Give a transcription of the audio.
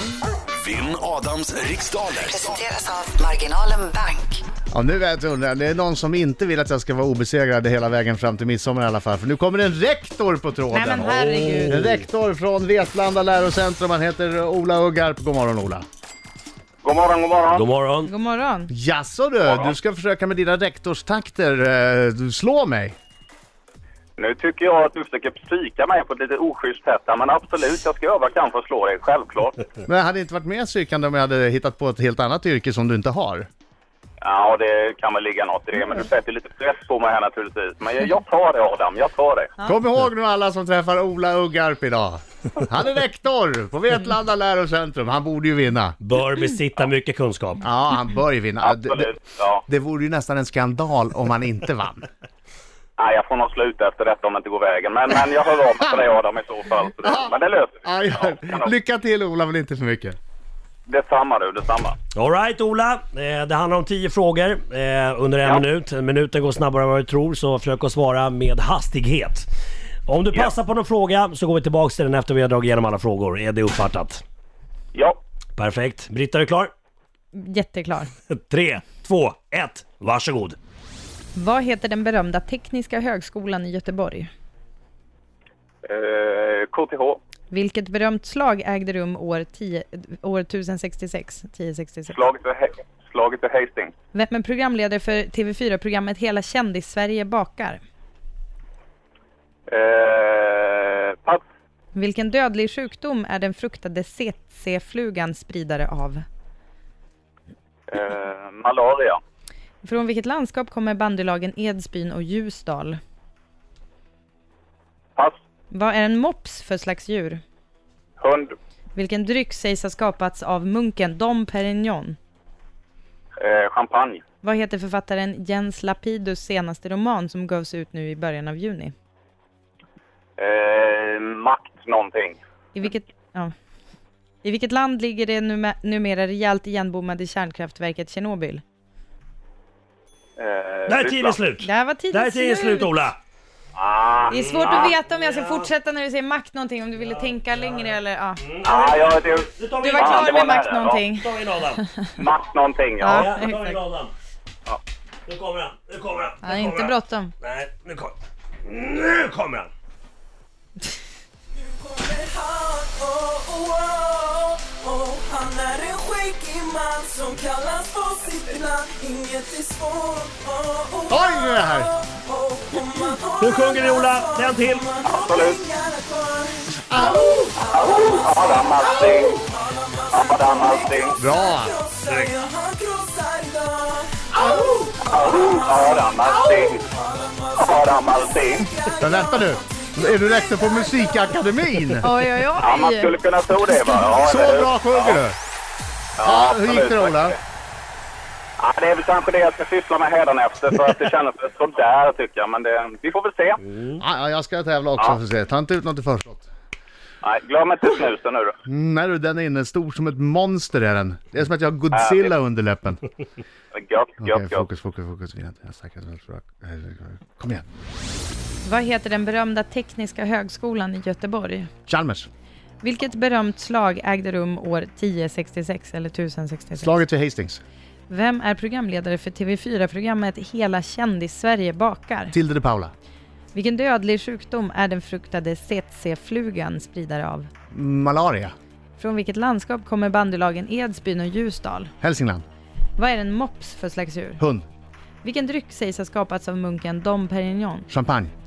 Vinn Adams riksdaler. Presenteras av Marginalen Bank. Ja, nu är jag undrar. Det är någon som inte vill att jag ska vara obesegrad hela vägen fram till midsommar i alla fall. För nu kommer en rektor på tråden. Nej, men herregud. En rektor från Vetlanda lärocentrum. Han heter Ola Uggarp. God morgon Ola. God morgon, god morgon. God morgon. God morgon. Jaså du, du ska försöka med dina rektorstakter eh, du slå mig. Nu tycker jag att du försöker psyka mig på ett lite oschysst sätt här, men absolut, jag ska göra vad jag kan för att slå dig, självklart. Men jag hade inte varit med psykande om jag hade hittat på ett helt annat yrke som du inte har. Ja, det kan väl ligga något i det, men du sätter lite press på mig här naturligtvis. Men jag- jag tar det, Adam, jag tar det. Kom ihåg nu alla som träffar Ola Uggarp idag. Han är rektor på Vetlanda lärocentrum. Han borde ju vinna. Bör besitta mycket kunskap. Ja, han bör ju vinna. Det, det, Absolut, ja. det vore ju nästan en skandal om han inte vann. Nej, jag får nog sluta efter detta om det inte går vägen, men, men jag hör av mig till dig, Adam, i så fall. Så det- Men det löser vi. Ja, ja. kanon. Lycka till Ola, men inte för mycket. Detsamma du, detsamma. Alright Ola, eh, det handlar om 10 frågor eh, under en Ja. minut. Minuten går snabbare än vad du tror så försök att svara med hastighet. Om du Ja. passar på någon fråga så går vi tillbaks till den efter vi har dragit igenom alla frågor. Är det uppfattat? Ja, Perfekt. Britta, är du klar? Jätteklar. 3, 2, 1, varsågod. Vad heter den berömda Tekniska högskolan i Göteborg? eh, KTH, Vilket berömt slag ägde rum år, 10, år 1066? 1066. slaget för, He- slaget för Hastings, Vem är programledare för TV4-programmet Hela kändis-Sverige bakar? eh, pass, Vilken dödlig sjukdom är den fruktade CC-flugan spridare av? eh, malaria, Från vilket landskap kommer bandylagen Edsbyn och Ljusdal? pass, Vad är en mops för slags djur? hund, Vilken dryck sägs ha skapats av munken Dom Perignon? eh, champagne. Vad heter författaren Jens Lapidus senaste roman som gavs ut nu i början av juni? Eh, makt någonting. I vilket, ja. I vilket land ligger det numa- numera rejält igenbommade kärnkraftverket Tjernobyl? Eh, Där är tiden Ryssland. slut. Där var tiden Där är tiden slut Ola. Ah, Det är svårt att veta om jag ska fortsätta när du säger makt någonting, om du ville tänka längre eller ja. ah, ja, det, Nu tar vi Du in var Ja, det klar var med makt nära, ja. någonting. Nu tar vi in Adam. makt någonting, ja. Ja, nu tar vi in exakt. Adam. Ja. Nu kommer han. Nu kommer han. Nu Ja, kommer inte han. bråttom. Nej, nu kommer Nu kommer han! Han är en skäggig man som kallas på sitt namn Inget är svårt Oj, nu är det här! Nu sjunger vi Ola, en till! Absolut. Adam Alsing. Adam Alsing. Bra! Adam Alsing. Adam Alsing. Men vänta nu, är du rektor på Musikakademin? Oj, oj, Ja, man skulle oj! kunna tro det, va? Ja, Så eller hur? bra sjunger du! Ja, hur gick det då, Ola? Ja, det är väl kanske det jag ska syssla med hädanefter, för att det kändes väl sådär, tycker jag. Men det, vi får väl se. Ja, ja, jag ska tävla också för se. Ta inte ut något i förskott. Nej, glöm inte snusen nu. då. Mm, Nej du, den är inne. Stor som ett monster är den. Det är som att jag har Godzilla under läppen. Okej, Gött, gött, gött. fokus, fokus, fokus. Vi har inte- jag snackar som ett språk. Kom igen. Vad heter den berömda Tekniska högskolan i Göteborg? Chalmers. Vilket berömt slag ägde rum år 1066 eller 1066? Slaget vid Hastings. Vem är programledare för TV4-programmet Hela kändis-Sverige bakar? Tilde de Paula. Vilken dödlig sjukdom är den fruktade tsc-flugan spridare av? Malaria. Från vilket landskap kommer bandylagen Edsbyn och Ljusdal? Hälsingland. Vad är en mops för slags djur? Hund. Vilken dryck sägs ha skapats av munken Dom Perignon? Champagne.